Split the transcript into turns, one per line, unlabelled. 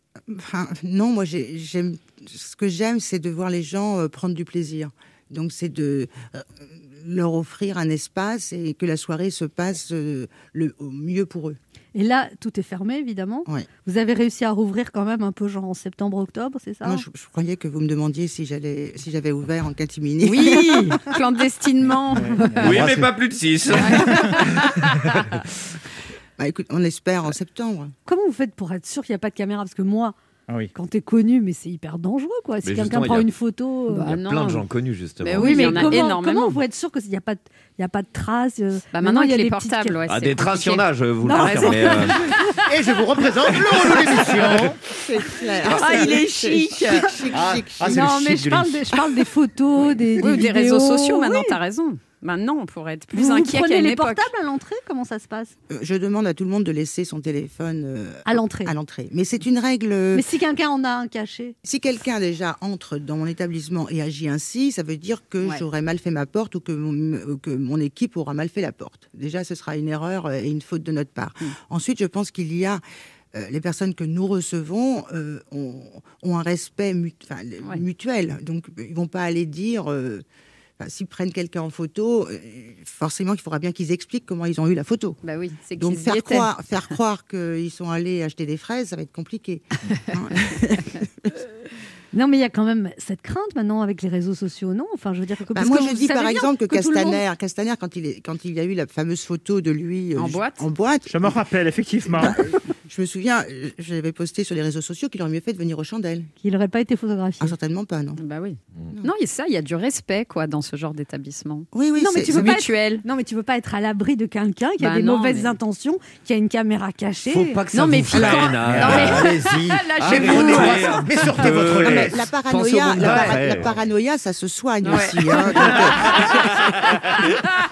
Enfin, non, moi, j'ai- j'aime. Ce que j'aime, c'est de voir les gens euh, prendre du plaisir. Donc, c'est de euh, leur offrir un espace et que la soirée se passe euh, le, au mieux pour eux.
Et là, tout est fermé, évidemment. Vous avez réussi à rouvrir quand même un peu, genre en septembre, octobre, c'est ça?
Moi, je, je croyais que vous me demandiez si j'allais, si j'avais ouvert en catimini.
Oui, clandestinement.
Oui, mais pas plus de 6.
Bah, écoute, on espère en septembre.
Comment vous faites pour être sûr qu'il n'y a pas de caméra? Parce que moi,
Ah oui.
quand t'es connu, mais c'est hyper dangereux, quoi. Si
Mais
quelqu'un prend
a-
une photo. euh,
Bah,
Il y a
non.
plein de gens connus, justement.
Mais oui, mais il y en a
comment,
énormément.
Comment vous êtes sûr qu'il n'y a, pas de- il y a pas de traces euh,
Bah maintenant,
il y a
les
des petites
portables,
ca-
ouais,
Ah, des traces, il y en a, je vous le
Non,
confirme. mais, euh,
Et je vous représente le relou d'émission.
C'est clair.
Ah, il est chic.
chic,
Ah,
chic,
ah,
Non, mais je parle,
l'émission.
des, je parle des photos, des,
réseaux sociaux, maintenant, t'as raison. Maintenant, on pourrait être plus
Vous, vous
inquiet qu'à
prenez les
époque.
portables à l'entrée Comment ça se passe?
Euh, Je demande à tout le monde de laisser son téléphone euh,
À l'entrée.
à l'entrée. Mais c'est une règle. euh,
Mais si quelqu'un en a un caché
Si quelqu'un déjà entre dans mon établissement et agit ainsi, ça veut dire que
Ouais.
j'aurais mal fait ma porte ou que mon, que mon équipe aura mal fait la porte. Déjà, ce sera une erreur et une faute de notre part. Ensuite, je pense qu'il y a euh, les personnes que nous recevons euh, ont, ont un respect
Ouais.
mutuel. Donc, ils vont pas aller dire. euh, enfin, S'ils prennent quelqu'un en photo, euh, forcément, il faudra bien qu'ils expliquent comment ils ont eu la photo.
Bah oui, c'est
Donc faire
étaient.
croire, faire croire qu'ils sont allés acheter des fraises, ça va être compliqué. Hein.
Non, mais il y a quand même cette crainte maintenant avec les réseaux sociaux, non? Enfin, je veux dire que
Bah, moi,
que
je dis par exemple que,
monde-
Castaner, Castaner quand, il est, quand il y a eu la fameuse photo de lui euh,
En boîte
en boîte,
Je me rappelle, effectivement.
je me souviens, euh, j'avais posté sur les réseaux sociaux qu'il aurait mieux fait de venir aux chandelles.
qu'il n'aurait pas été photographié.
Ah, certainement pas, non.
Bah oui. Non, il y a ça, il y a du respect quoi dans ce genre d'établissement.
Oui, oui,
Non, mais
c'est-
tu veux pas être-
mutuel.
Non, mais tu veux pas être à l'abri de quelqu'un qui a
Bah
des
non,
mauvaises
mais-
intentions, qui a une caméra cachée.
Faut pas que ça
Non, mais
vous
puis quand-
freine.
Non,
hein.
mais-
Allez-y.
Lâchez-vous.
Mais. Mais sortez votre
Euh,
Non, mais
lait.
la paranoïa, la, para- la paranoïa, ça se soigne
Ouais.
aussi. hein. Euh,